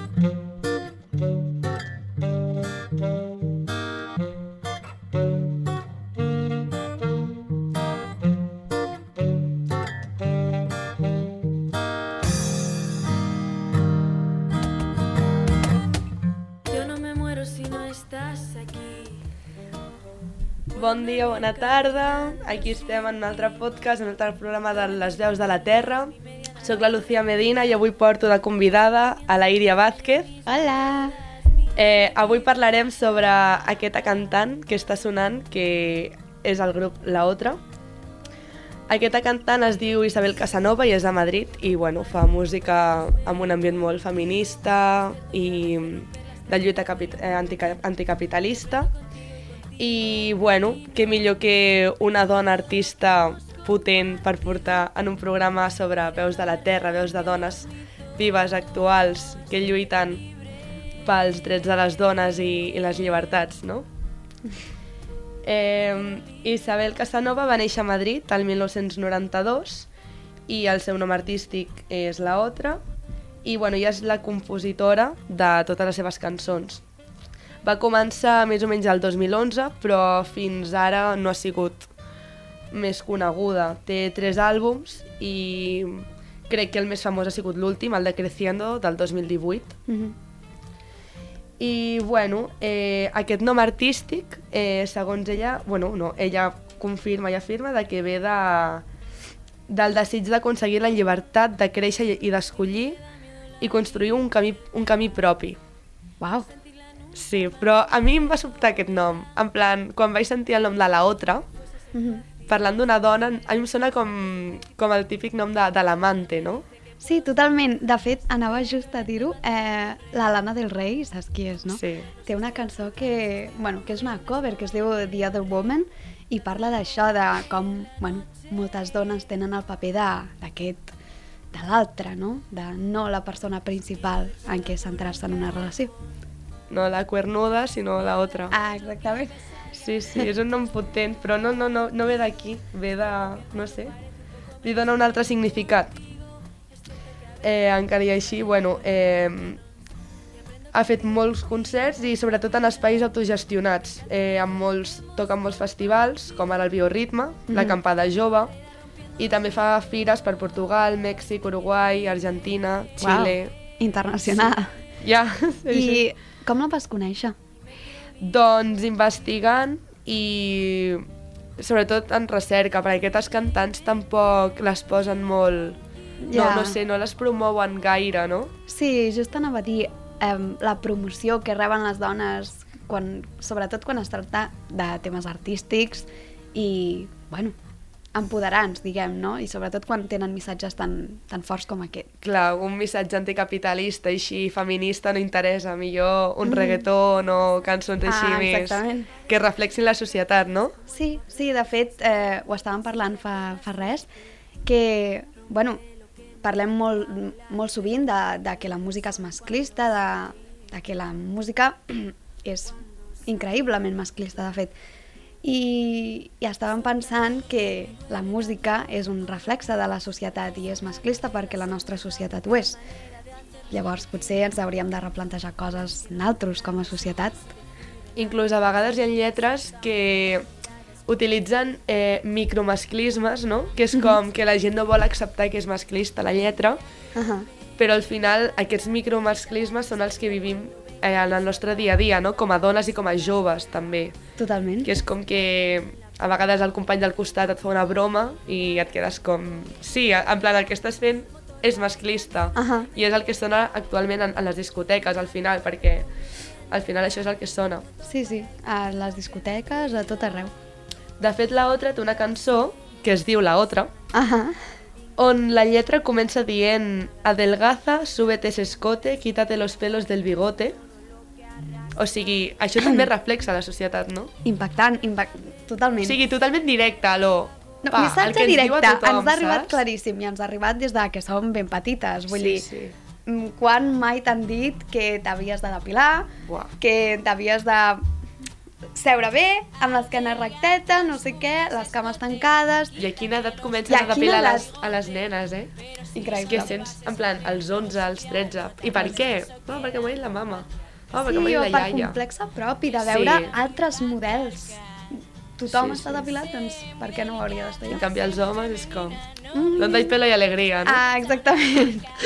Bon dia, bona tarda. Aquí estem en un altre podcast, en un altre programa de Les veus de la Terra. Soc la Lucía Medina i avui porto de convidada a la Iria Vázquez. Hola! Eh, avui parlarem sobre aquesta cantant que està sonant, que és el grup La Otra. Aquesta cantant es diu Isabel Casanova i és de Madrid i bueno, fa música amb un ambient molt feminista i de lluita eh, antica anticapitalista. I bueno, què millor que una dona artista potent per portar en un programa sobre veus de la terra, veus de dones vives, actuals, que lluiten pels drets de les dones i, i les llibertats, no? Eh, Isabel Casanova va néixer a Madrid el 1992 i el seu nom artístic és La Otra i bueno, ella és la compositora de totes les seves cançons. Va començar més o menys el 2011, però fins ara no ha sigut més coneguda. Té tres àlbums i crec que el més famós ha sigut l'últim, el de Creciendo, del 2018. Mm -hmm. I, bueno, eh, aquest nom artístic, eh, segons ella, bueno, no, ella confirma i afirma de que ve de, del desig d'aconseguir la llibertat de créixer i- d'escollir i construir un camí, un camí propi. Uau! Sí, però a mi em va sobtar aquest nom. En plan, quan vaig sentir el nom de la Otra, Mm -hmm. parlant d'una dona, a mi em sona com, com el típic nom de, de l'amante, no? Sí, totalment. De fet, anava just a dir-ho, eh, la Lana del Rei, saps qui és, no? Sí. Té una cançó que, bueno, que és una cover, que es diu The Other Woman, i parla d'això, de com bueno, moltes dones tenen el paper d'aquest, de l'altre, no? De no la persona principal en què centrar-se en una relació. No la cuernuda, sinó la otra. Ah, exactament. Sí, sí, és un nom potent, però no, no, no, no ve d'aquí, ve de... no sé, li dona un altre significat. Eh, encara i així, bueno, eh, ha fet molts concerts i sobretot en espais autogestionats. Eh, amb molts, toca en molts festivals, com ara el Bioritme, mm -hmm. la Mhm. Campada Jove, i també fa fires per Portugal, Mèxic, Uruguai, Argentina, Xile... Uau. Internacional. Ja, sí, I sí. Com la vas conèixer? Doncs investigant i sobretot en recerca, perquè aquestes cantants tampoc les posen molt... Ja. No, no sé, no les promouen gaire, no? Sí, just anava a dir eh, la promoció que reben les dones, quan, sobretot quan es tracta de temes artístics i, bueno, empoderants, diguem, no? I sobretot quan tenen missatges tan, tan forts com aquest. Clar, un missatge anticapitalista així feminista no interessa, millor un reggaeton o cançons així Mm. Ah, més exactament. que reflexin la societat, no? Sí, sí, de fet, eh, ho estàvem parlant fa, fa res, que, bueno, parlem molt, molt sovint de, de que la música és masclista, de, de que la música és increïblement masclista, de fet. I, I estàvem pensant que la música és un reflexe de la societat i és masclista perquè la nostra societat ho és. Llavors, potser ens hauríem de replantejar coses naltros com a societat. Inclús a vegades hi ha lletres que utilitzen eh, micromasclismes, no? Que és com que la gent no vol acceptar que és masclista la lletra, Uh -huh. però al final aquests micromasclismes són els que vivim eh, en el nostre dia a dia, no? com a dones i com a joves també, Totalment. que és com que a vegades el company del costat et fa una broma i et quedes com... Sí, en plan, el que estàs fent és masclista Ahà. i és el que sona actualment en, en les discoteques al final, perquè al final això és el que sona. Sí, sí, a les discoteques, a tot arreu. De fet, la Otra té una cançó que es diu La Otra, Ahà. on la lletra comença dient Adelgaza, súbete ese escote, quítate los pelos del bigote. O sigui, això també reflexa la societat, no? Impactant, impact... totalment. O sigui, totalment directe, lo... No, Pa, el missatge ens a directe, tothom, ens ha arribat saps? claríssim i ens ha arribat des de que som ben petites. Vull Sí, dir, sí. mm, quan mai t'han dit que t'havies de depilar, Buah. que t'havies de seure bé, amb l'esquena recteta, no sé què, les cames tancades... I a quina edat comencen a a depilar les, a les nenes, eh? Increïble. És que sents, en plan, als 11, als 13. I per què? No, perquè m'ho ha dit la mama. Oh, sí, o per iaia. complex propi, de veure Sí. altres models. Tothom Sí, està sí. depilat, doncs per què no ho hauria d'estar En jo? canvi, els homes és com... Mm. Donde hay pelo y alegría, no? Ah, exactament.